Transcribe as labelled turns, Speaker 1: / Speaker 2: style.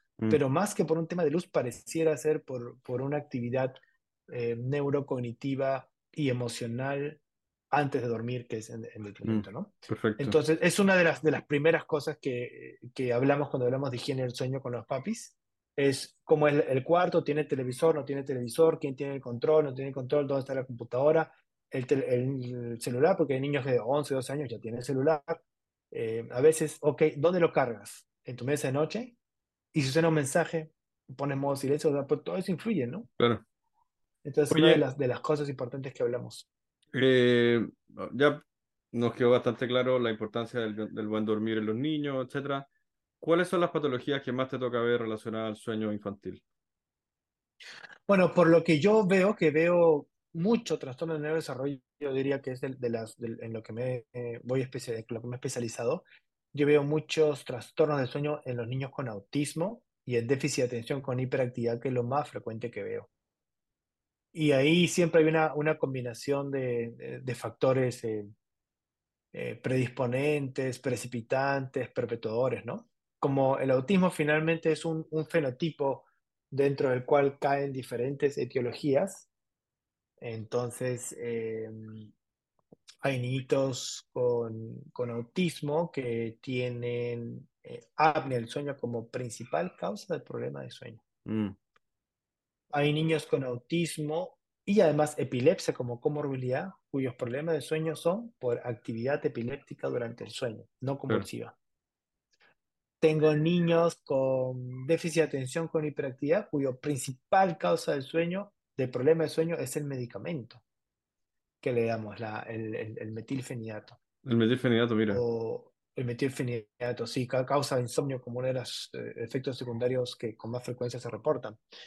Speaker 1: Mm. Pero más que por un tema de luz, pareciera ser por, por una actividad eh, neurocognitiva y emocional antes de dormir, que es en, el mm, ¿no?
Speaker 2: Perfecto.
Speaker 1: Entonces, es una de las, de las primeras cosas que, que hablamos cuando hablamos de higiene del sueño con los papis, es cómo es el cuarto, tiene televisor, no tiene televisor, quién tiene el control, no tiene control, dónde está la computadora, el, el, celular, porque hay niños de 11, 12 años ya tienen celular. Eh, a veces, ok, ¿dónde lo cargas? ¿En tu mesa de noche? Y si suena un mensaje, pones modo silencio, pues todo eso influye, ¿no?
Speaker 2: Claro.
Speaker 1: Entonces, una de las, de las cosas importantes que hablamos.
Speaker 2: Eh, ya nos quedó bastante claro la importancia del, del, buen dormir en los niños, etcétera. ¿Cuáles son las patologías que más te toca ver relacionadas al sueño infantil?
Speaker 1: Bueno, por lo que yo veo, que veo mucho trastorno de neurodesarrollo, yo diría que es de, las, en lo que me eh, voy especial, lo que me he especializado. Yo veo muchos trastornos de sueño en los niños con autismo y el déficit de atención con hiperactividad, que es lo más frecuente que veo. Y ahí siempre hay una, una combinación de, de, factores eh, eh, predisponentes, precipitantes, perpetuadores, ¿no? Como el autismo finalmente es un, un fenotipo dentro del cual caen diferentes etiologías, entonces em, hay niñitos con, con, autismo que tienen eh, apnea del sueño como principal causa del problema de sueño. Mm. Hay niños con autismo y además epilepsia como comorbilidad, cuyos problemas de sueño son por actividad epiléptica durante el sueño, no convulsiva. Tengo niños con déficit de atención con hiperactividad, cuyo principal causa del sueño, del problema de sueño, es el medicamento que le damos, la, el, el, metilfenidato.
Speaker 2: El metilfenidato, mira.
Speaker 1: O el metilfenidato, sí, causa insomnio como uno de los eh, efectos secundarios que con más frecuencia se reportan.